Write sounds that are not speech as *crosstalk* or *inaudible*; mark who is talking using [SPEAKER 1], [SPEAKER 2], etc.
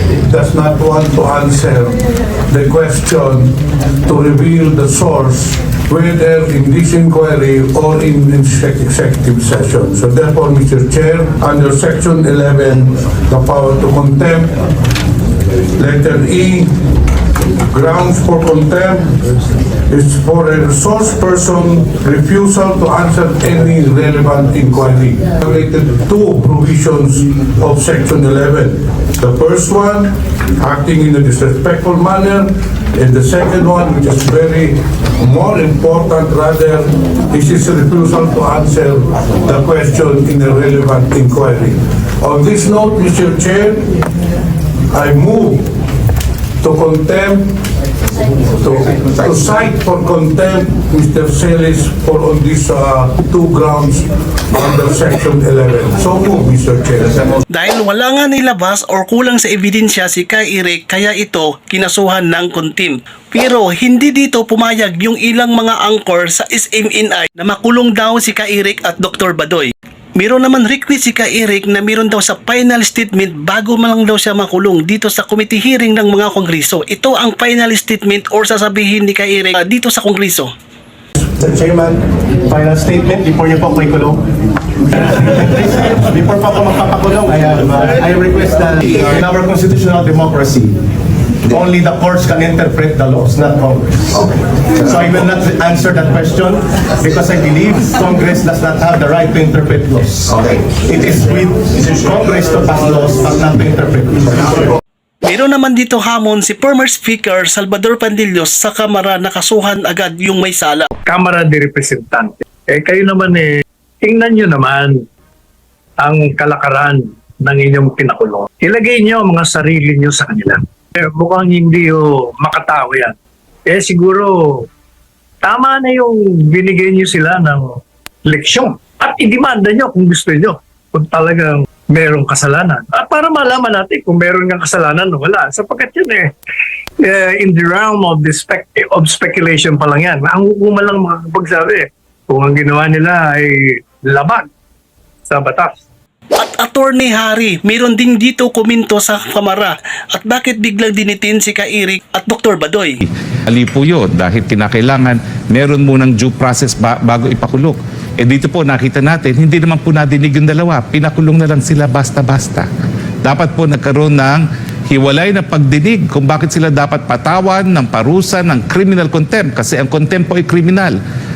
[SPEAKER 1] does not want to answer the question to reveal the source whether in this inquiry or in exec- executive session. So therefore, Mr. Chair, under section 11, the power to contempt, letter E, grounds for contempt is for a resource person refusal to answer any relevant inquiry. Related to provisions of section 11. The first one, acting in a disrespectful manner, and the second one, which is very more important rather, is his refusal to answer the question in a relevant inquiry. On this note, Mr. Chair, I move to contempt, to, to cite for contempt Mr. Celis for on these uh, two grounds under section 11. So move, Mr. Chair.
[SPEAKER 2] Dahil wala nga nilabas or kulang sa ebidensya si Kai Eric kaya ito kinasuhan ng contempt. Pero hindi dito pumayag yung ilang mga angkor sa SMNI na makulong daw si Kai Eric at Dr. Badoy. Meron naman request si Kai Eric na meron daw sa final statement bago man lang daw siya makulong dito sa committee hearing ng mga kongreso. Ito ang final statement or sasabihin ni Kai Eric ah, dito sa kongreso.
[SPEAKER 3] Mr. Chairman, final statement before niyo po ako ikulong. *laughs* before po ako magpapakulong, I, have, uh, I request that in our constitutional democracy, only the courts can interpret the laws, not Congress. So I will not answer that question because I believe Congress does not have the right to interpret laws. It is with Congress to pass laws, but not to interpret laws.
[SPEAKER 2] Meron naman dito hamon si former Speaker Salvador Pandillos sa Kamara na kasuhan agad yung may sala.
[SPEAKER 4] Kamara de Representante. Eh kayo naman eh, tingnan nyo naman ang kalakaran ng inyong pinakulong. Ilagay nyo ang mga sarili nyo sa kanila. Eh, mukhang hindi o makatao yan. Eh siguro, tama na yung binigay nyo sila ng leksyon. At idemanda nyo kung gusto nyo. Kung talagang merong kasalanan. At para malaman natin kung meron nga kasalanan o wala. Sapagkat yun eh, eh, in the realm of, the spec- of speculation pa lang yan. Ang hukuman lang makakapagsabi kung ang ginawa nila ay labag sa batas.
[SPEAKER 2] At Attorney Harry, meron din dito komento sa Kamara at bakit biglang dinitin si Kairik at Dr. Badoy.
[SPEAKER 5] Ali po yun dahil kinakailangan meron munang due process ba- bago ipakulong. Eh dito po nakita natin, hindi naman po nadinig yung dalawa. Pinakulong na lang sila basta-basta. Dapat po nagkaroon ng hiwalay na pagdinig kung bakit sila dapat patawan ng parusa ng criminal contempt kasi ang contempt po ay criminal